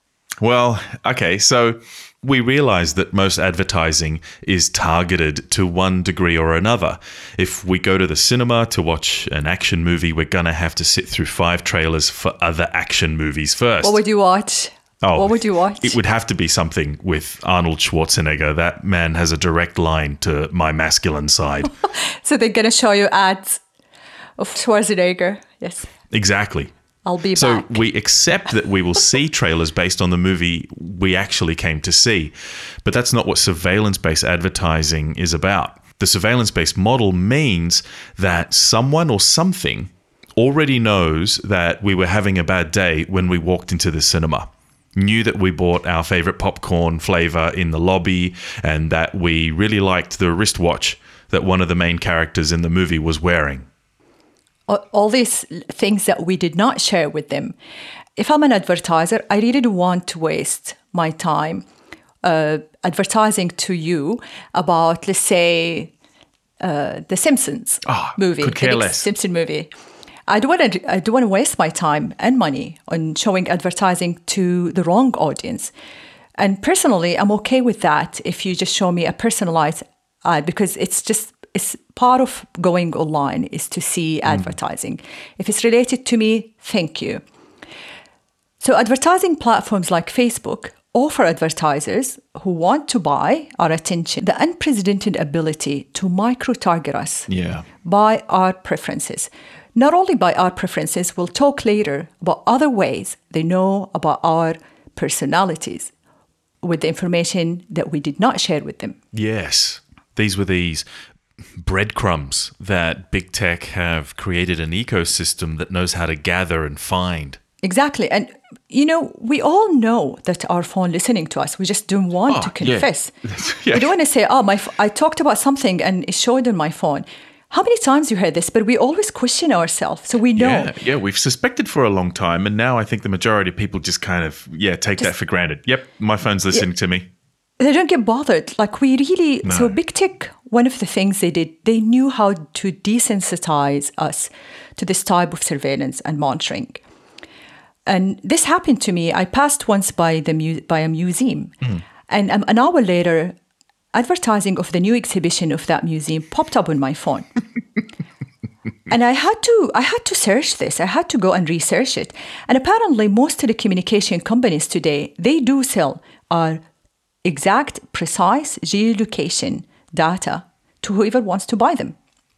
Well, okay, so we realize that most advertising is targeted to one degree or another. If we go to the cinema to watch an action movie, we're going to have to sit through five trailers for other action movies first. What would you watch? Oh, what would you watch? It would have to be something with Arnold Schwarzenegger. That man has a direct line to my masculine side. so they're gonna show you ads of Schwarzenegger. Yes, exactly. I'll be So back. we accept that we will see trailers based on the movie we actually came to see. But that's not what surveillance based advertising is about. The surveillance based model means that someone or something already knows that we were having a bad day when we walked into the cinema. Knew that we bought our favorite popcorn flavor in the lobby and that we really liked the wristwatch that one of the main characters in the movie was wearing. All, these things that we did not share with them. If I'm an advertiser, I really don't want to waste my time uh, advertising to you about, let's say, uh, the Simpsons Ah, movie, could care the less. Simpson movie. I don't want to. I don't want to waste my time and money on showing advertising to the wrong audience. And personally, I'm okay with that if you just show me a personalized ad because it's just it's part of going online is to see mm. advertising. If it's related to me, thank you. So advertising platforms like Facebook offer advertisers who want to buy our attention the unprecedented ability to micro target us Yeah. by our preferences. Not only by our preferences, we'll talk later about other ways they know about our personalities with the information that we did not share with them. Yes. These were these breadcrumbs that big tech have created an ecosystem that knows how to gather and find. Exactly. And, you know, we all know that our phone listening to us. We just don't want Oh, to ah, confess. Yeah. We don't want to say, oh, my f- I talked about something and it showed on my phone. How many times you heard this? But we always question ourselves. So we know. Yeah, yeah, we've suspected for a long time, and now I think the majority of people just kind of yeah take that for granted. Yep, my phone's listening to me. they don't get bothered. Like we really, so big tech. One of the things they did, they knew how to desensitize us to this type of surveillance and monitoring. And this happened to me. I passed once by the mu- by a museum, and um, an hour later, advertising of the new exhibition of that museum popped up on my phone. and I had to I had to search this. I had to go and research it. And apparently, most of the communication companies today they do sell our exact, precise geolocation data to whoever wants to buy them.